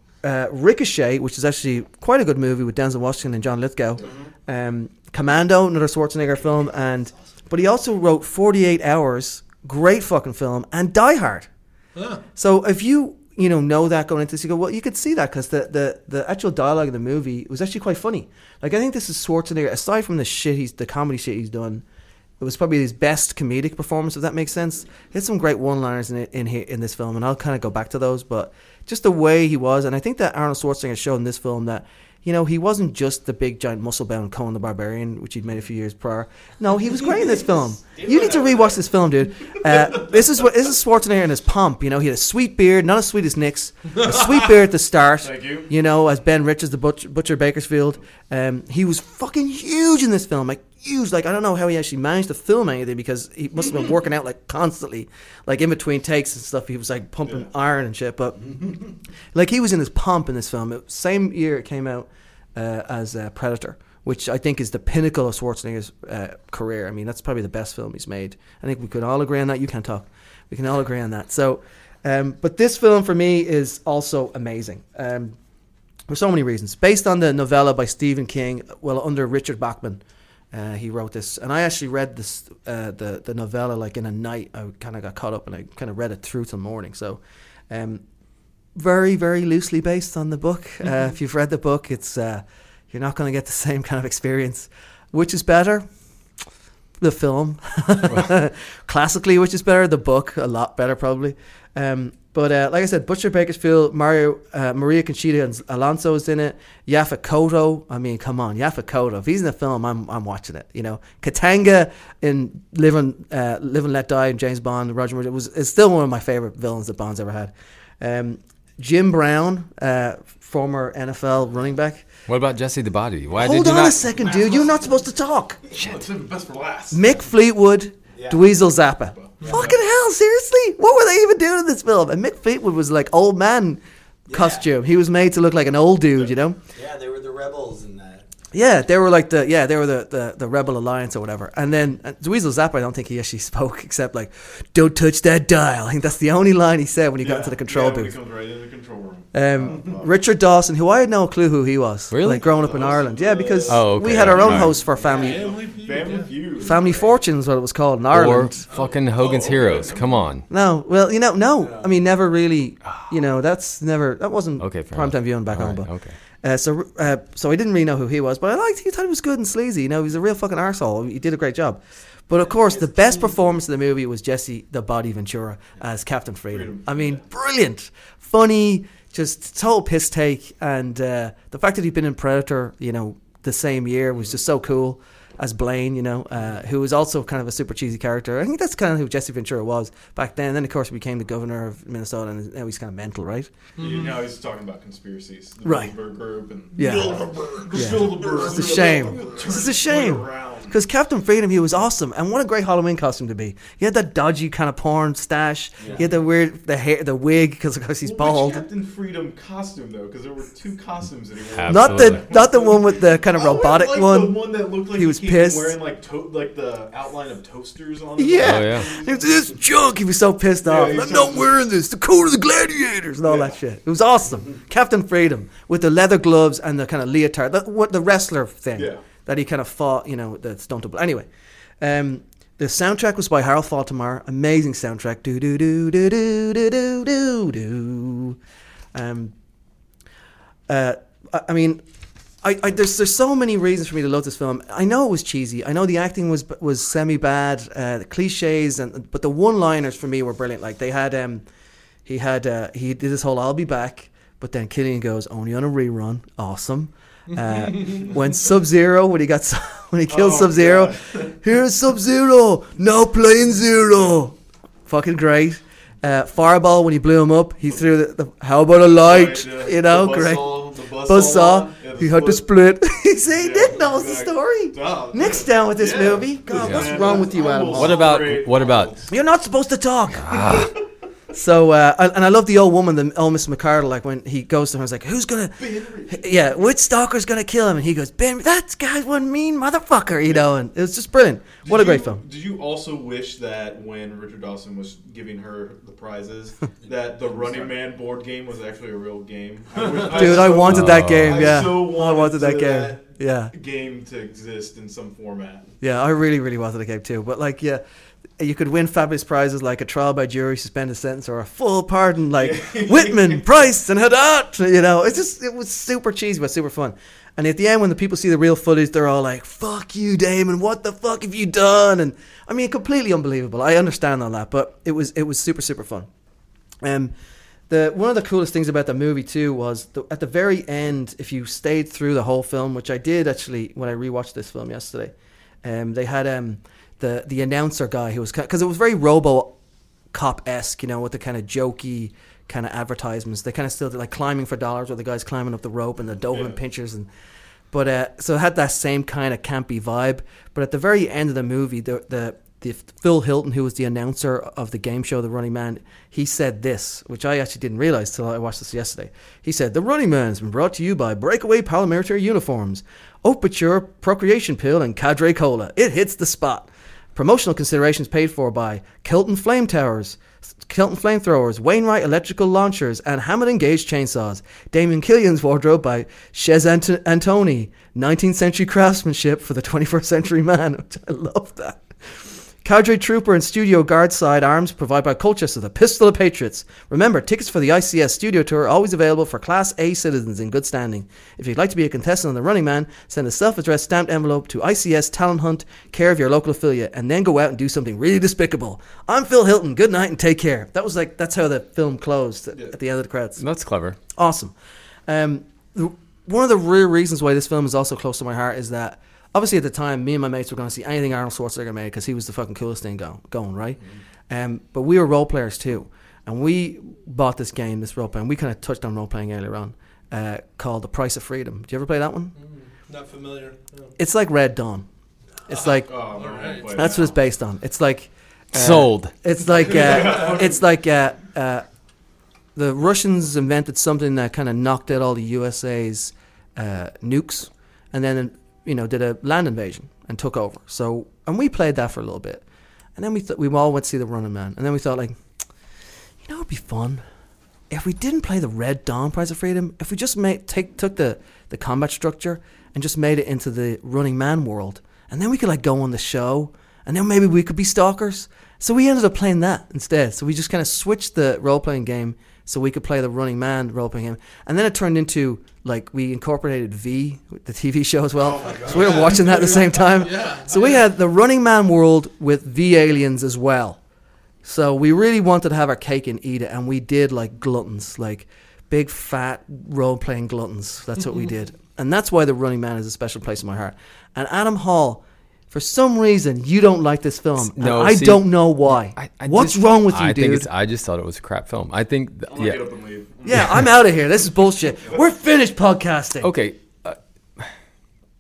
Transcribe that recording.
uh, Ricochet, which is actually quite a good movie with Denzel Washington and John Lithgow, um, Commando, another Schwarzenegger film, and but he also wrote Forty Eight Hours, great fucking film, and Die Hard. Yeah. So if you you know know that going into this, you go well, you could see that because the, the the actual dialogue in the movie was actually quite funny. Like I think this is Schwarzenegger, aside from the shit he's the comedy shit he's done. It was probably his best comedic performance, if that makes sense. He had some great one-liners in it, in here in this film, and I'll kind of go back to those. But just the way he was, and I think that Arnold Schwarzenegger showed in this film that you know he wasn't just the big giant muscle-bound Conan the Barbarian, which he'd made a few years prior. No, he was great in this film. You need to rewatch this film, dude. Uh, this is what this is Schwarzenegger in his pomp. You know, he had a sweet beard, not as sweet as Nick's, a sweet beard at the start. Thank you. You know, as Ben Richards, the butcher, butcher Bakersfield, um, he was fucking huge in this film, like huge. Like I don't know how he actually managed to film anything because he must have been working out like constantly, like in between takes and stuff. He was like pumping iron and shit, but like he was in his pomp in this film. It, same year it came out uh, as uh, Predator, which I think is the pinnacle of Schwarzenegger's uh, career. I mean, that's probably the best film he's made. I think we could all agree on that. You can talk. We can all agree on that. So, um, but this film for me is also amazing. Um, for so many reasons. Based on the novella by Stephen King, well, under Richard Bachman, uh, he wrote this, and I actually read this uh, the the novella like in a night. I kind of got caught up and I kind of read it through till morning. So, um, very very loosely based on the book. Uh, if you've read the book, it's uh, you're not going to get the same kind of experience. Which is better? The film, classically, which is better. The book, a lot better probably. Um, but uh, like I said, Butcher Bakersfield, Mario, uh, Maria Conchita, and Alonso is in it. Yaphet Kotto. I mean, come on, Yaphet Kotto. If he's in the film, I'm, I'm watching it. You know, Katanga in Live and uh, Live and Let Die and James Bond, Roger Moore. It was it's still one of my favorite villains that Bond's ever had. Um, Jim Brown, uh, former NFL running back. What about Jesse the Body? Why Hold did on you not? a second, dude. You're not supposed to talk. Well, it's been best for last. Mick Fleetwood, Yeah. Dweezil Zappa. Fucking hell, seriously? What were they even doing in this film? And Mick Fleetwood was like old man costume. He was made to look like an old dude, you know? Yeah, they were the rebels in that. Yeah, they were like the yeah, they were the, the, the rebel alliance or whatever. And then uh, Dweezil Zappa, I don't think he actually spoke except like, "Don't touch that dial." I think that's the only line he said when he got into the control yeah, when he booth. comes right into the control room. Um, Oh, wow. Richard Dawson, who I had no clue who he was, Really? like growing up in Ireland. Yeah, because Oh, okay. we had our own Right. host for family Family Feud. Family yeah. Feud. family fortunes, what it was called in Or Ireland. fucking Hogan's Oh, okay. Heroes. Come on. No, well, you know, no. I mean, never really. You know, that's never. That wasn't Ah. Okay, fair prime enough. time viewing back All on, right, but okay. Uh, so uh, so I didn't really know who he was, but I liked. He thought he was good and sleazy. You know, he's a real fucking arsehole. He did a great job. But of course, the best performance in the movie was Jesse the Body Ventura as Captain Freedom. Freedom, I mean, brilliant, funny, just total piss take, and uh, the fact that he'd been in Predator, you know, the same year was just so cool. As Blaine, you know, uh, who was also kind of a super cheesy character. I think that's kind of who Jesse Ventura was back then. Then, of course, he became the governor of Minnesota, and now he's kind of mental, right? You know, he's talking about conspiracies. The Mm-hmm. Right. Bilderberg Group and Yeah. Bilderberg, Yeah. Bilderberg. It's a shame. Turn This is a it shame. around. Because Captain Freedom, he was awesome, and what a great Halloween costume to be. He had that dodgy kind of porn stash. He had the weird the hair, the wig, because of course he's Well, bald. Which Captain Freedom costume though? Because there were two costumes that he wore. Ab- Not the Absolutely. not the one with the kind of I always robotic liked one. The one that looked like He was came in pissed. Wearing like to- like the outline of toasters on. his Yeah. Oh, back. yeah. He was this junk. He was so pissed off. he's I'm so- not wearing this. The coat of the gladiators and all Yeah. that shit. It was awesome. Captain Freedom with the leather gloves and the kind of leotard, the, what the wrestler thing Yeah. that he kind of fought. You know, the stunt double. Anyway, um, the soundtrack was by Harold Faltermeyer. Amazing soundtrack. Do do do do do do do do do. Um, uh, I, I mean, I, I there's there's so many reasons for me to love this film. I know it was cheesy. I know the acting was was semi bad, uh, the cliches, and but the one liners for me were brilliant. Like they had, um, he had uh, he did this whole "I'll be back," but then Killian goes only on a rerun. Awesome. Uh, when Sub Zero, when he got when he killed Oh, Sub Zero, here's Sub Zero now playing Zero. Fucking great. Uh, Fireball when he blew him up, he threw the, the how about a light? Right, yeah. you know, the great. buzzsaw- the buzzsaw Buzzsaw. one. Yeah, he had to split. split. You See, Yeah, Nick knows exactly. the story. Oh, Nick's yeah. down with this Yeah. movie. God, Yeah. what's Man, wrong with you, I animals? will What about- separate what about- animals. You're not supposed to talk. Ah. so, uh, and- and I love the old woman, the old Miss McCardle. Like when he goes to her, he's like, "Who's gonna? Yeah, which stalker's gonna kill him?" And he goes, "Ben, that guy's one mean motherfucker," you know. And it was just brilliant. Did What a great you- film. Did you also wish that when Richard Dawson was giving her the prizes, that the Running Man board game was actually a real game? I wish- Dude, I so- wanted that game. I yeah, so I wanted that to- game. yeah. game to exist in some format. Yeah, I really, really wanted a game too. But like, yeah, you could win fabulous prizes like a trial by jury, suspended sentence, or a full pardon, like Whitman, Price, and Haddad. You know, it's just it was super cheesy but super fun. And at the end, when the people see the real footage, they're all like, "Fuck you, Damon! What the fuck have you done?" And I mean, completely unbelievable. I understand all that, but it was it was super, super fun. Um, the one of the coolest things about the movie too was the, at the very end, if you stayed through the whole film, which I did actually when I rewatched this film yesterday, um, they had um, the the announcer guy who was because it was very Robo Cop esque, you know, with the kind of jokey kind of advertisements. They kind of still did, like climbing for dollars, where the guy's climbing up the rope and the Doberman Yeah. pinchers and. But uh, so it had that same kind of campy vibe. But at the very end of the movie, the the, the Phil Hilton, who was the announcer of the game show The Running Man, he said this, which I actually didn't realize till I watched this yesterday. He said, "The Running Man has been brought to you by Breakaway Paramilitary Uniforms, Opature Procreation Pill, and Cadre Cola. It hits the spot." Promotional considerations paid for by Kelton Flame Towers, Kelton Flamethrowers, Wainwright Electrical Launchers, and Hammond and Gage Chainsaws. Damien Killian's wardrobe by Chez Ant- Antoni. 19th century craftsmanship for the 21st century man. Which I love that. Cadre Trooper and Studio Guard Side arms provided by Colchester, the Pistol of Patriots. Remember, tickets for the ICS Studio Tour are always available for Class A citizens in good standing. If you'd like to be a contestant on The Running Man, send a self addressed stamped envelope to ICS Talent Hunt, care of your local affiliate, and then go out and do something really despicable. I'm Phil Hilton. Good night and take care. That was like, that's how the film closed at, at the end of the credits. That's clever. Awesome. Um, the, one of the real reasons why this film is also close to my heart is that obviously at the time, me and my mates were going to see anything Arnold Schwarzenegger made because he was the fucking coolest thing go, going, right? Um, but we were role players too, and we bought this game, this role playing. We kind of touched on role playing earlier on, uh, called The Price of Freedom. Do you ever play that one? Not familiar. No. It's like Red Dawn. It's like Oh, no, right. wait, that's what it's no. based on. It's like Sold. it's like uh, it's like uh, uh, the Russians invented something that kind of knocked out all the USA's uh, nukes, and then you know did a land invasion and took over. So and we played that for a little bit, and then we th- we all went to see the Running Man, and then we thought like, you know, it'd be fun if we didn't play the Red Dawn Prize of Freedom. If we just made take took the the combat structure and just made it into the Running Man world, and then we could like go on the show, and then maybe we could be stalkers. So we ended up playing that instead. So we just kind of switched the role playing game So we could play the running man role playing game, and then it turned into like we incorporated V, the TV show as well. so we were watching that at the same time. Yeah. So we had the running man world with V aliens as well. So we really wanted to have our cake and eat it, and we did like gluttons, like big fat role playing gluttons. That's what we did, and that's why the Running Man is a special place in my heart. And Adam Hall, for some reason, you don't like this film. and No, I see, don't know why. I- I What's just- wrong with you, I dude? Think it's, I just thought it was a crap film. I think, th- I'm gonna yeah. get up and leave. yeah, I'm out of here. This is bullshit. We're finished podcasting. Okay. Uh,